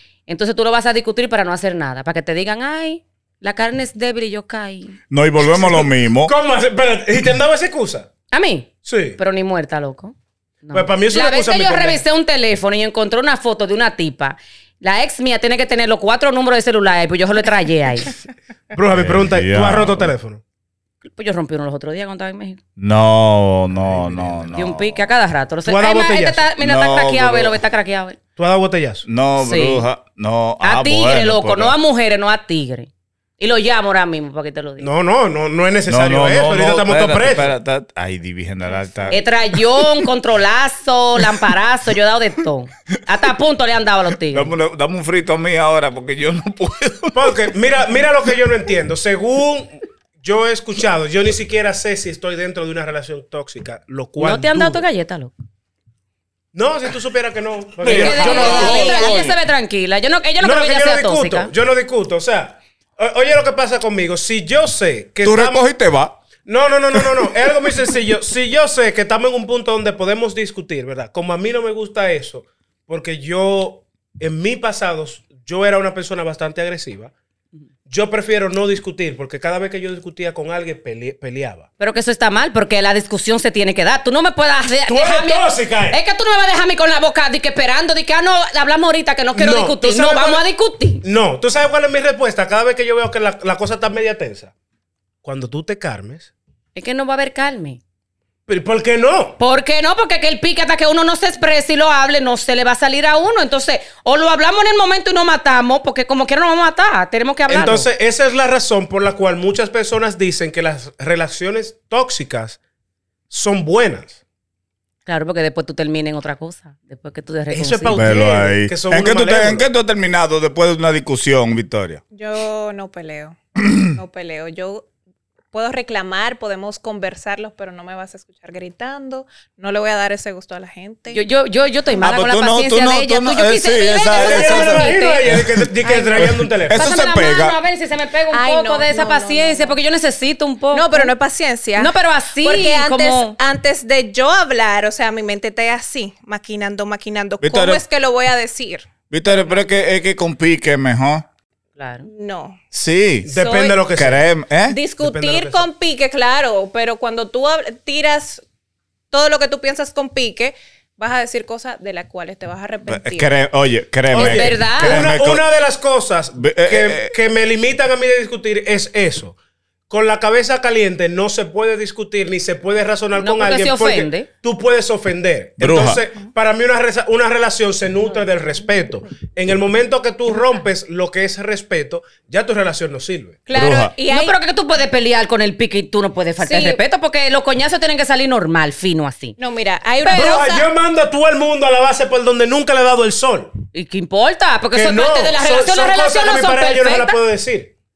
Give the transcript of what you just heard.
Entonces tú lo vas a discutir para no hacer nada, para que te digan, ay, la carne es débil y yo caí. No, y volvemos a lo mismo. ¿Cómo así? Espérate, ¿y te han dado esa excusa? A mí, Sí. pero ni muerta, loco. No. Pues para mí es la una vez cosa que muy yo pendeja. revisé un teléfono y encontré una foto de una tipa, la ex mía tiene que tener los cuatro números de celular y pues yo se lo trayé ahí. Bruja, mi pregunta es, ¿tú has Eh, Diablo. roto teléfono? pues yo rompí uno los otros días cuando estaba en México. No, no, no, no. Y un pique a cada rato. Lo sé. Tú has dado Ay, ma, este botellazo. está, mira, está No, craqueado, bro. ve, lo ve, está craqueado. ve. ¿Tú has dado botellazo? No, Sí. bruja. No. A ah, tigre, bueno, loco, porque- no a mujeres, no a tigre. Y lo llamo ahora mismo para que te lo diga. No, no, no, no es necesario eso. Ahorita estamos todos espérate, presos. espérate, espérate. Ay, Divi General está. He trayón, controlazo, lamparazo, yo he dado de todo. Hasta punto le han dado a los tigres. Dame, una- dame un frito a mí ahora porque yo no puedo. Porque mira, mira lo que yo no entiendo. Según yo he escuchado, yo ni siquiera sé si estoy dentro de una relación tóxica, lo cual. No te han dado tu dudo. galleta, loco. No, si tú supieras que no. Porque Que Yo, de- yo no, ella- no, ella, ella se ve tranquila. Yo no, ella no no, creo que que yo ella no sea discuto. tóxica. Yo no discuto. O sea, o- oye lo que pasa conmigo. Si yo sé que Tú estamos- recoges y te vas. No, no, no, no, no, no. Es algo muy sencillo. Si yo sé que estamos en un punto donde podemos discutir, ¿verdad? Como a mí no me gusta eso, porque yo, en mi pasado, yo era una persona bastante agresiva. Yo prefiero no discutir, porque cada vez que yo discutía con alguien, pele- peleaba. Pero que eso está mal, porque la discusión se tiene que dar. Tú no me puedes de- Tú eres dejarme- tóxica, eh. Es que tú no me vas a dejar a mí con la boca de que esperando, de que ah, no, hablamos ahorita que no quiero No, discutir. ¿tú No, sabes vamos cuál- a discutir. No, ¿tú sabes cuál es mi respuesta? Cada vez que yo veo que la, la cosa está media tensa. Cuando tú te carmes, Es que no va a haber calme. ¿pero ¿por qué no? ¿Por qué no? Porque que el pique hasta que uno no se exprese y lo hable, no se le va a salir a uno. Entonces, o lo hablamos en el momento y nos matamos, porque como quiera nos vamos a matar, tenemos que hablar. Entonces, esa es la razón por la cual muchas personas dicen que las relaciones tóxicas son buenas. Claro, porque después tú terminas en otra cosa. Después que tú te Eso es pa' reconcilies. usted. Velo ahí. que son ¿En, qué unos tú te- ¿En malévolos. qué tú has terminado después de una discusión, Victoria? Yo no peleo. No peleo. Yo puedo reclamar, podemos conversarlos, pero no me vas a escuchar gritando. No le voy a dar ese gusto a la gente. Yo, yo, yo, yo estoy mala Ah, con pues la tú no, paciencia tú no, de ella. tú no, Tú, yo eh, quise- sí, mira, esa- Yo eso se me esa- lo imagino quité. a ella de que- de que trayendo un teléfono. Eso Pásame se la pega. mano, a ver si se me pega un Ay, poco no, de esa no, no, paciencia, no. porque yo necesito un poco. No, pero no es paciencia. No, pero así, Porque antes, como- antes de yo hablar, o sea, mi mente está así, maquinando, maquinando. Victoria- ¿Cómo es que lo voy a decir? Victoria, pero es que, es que con pique es mejor. Claro. No. Sí. Depende Soy- de lo que sea. Créeme, Eh, ¿eh? Depende de lo Discutir que sea. con pique, claro, pero cuando tú hab- tiras todo lo que tú piensas con pique, vas a decir cosas de las cuales te Pues, vas a arrepentir. Cre- Pues, oye, créeme. Oye, Es verdad. créeme Una, que- una de las cosas Ve- eh, que, eh, que me limitan a mí de discutir es eso. Con la cabeza caliente no se puede discutir ni se puede razonar No, con porque alguien. se porque ofende. tú puedes ofender. Bruja. Entonces, para mí una, reza- una relación se nutre del respeto. En el momento que tú rompes lo que es respeto, ya tu relación no sirve. Claro, Bruja. y no, hay- pero que tú puedes pelear con el pique y tú no puedes faltar Sí. el respeto, porque los coñazos tienen que salir normal, fino así. No, mira, hay una Pero- cosa- Bruja, yo mando a todo el mundo a la base por donde nunca le he dado el sol. ¿Y qué importa? Porque Que eso es parte de la son- relación. son Las cosas que relaciones mi no son pareja yo no se la perfectas. puedo decir.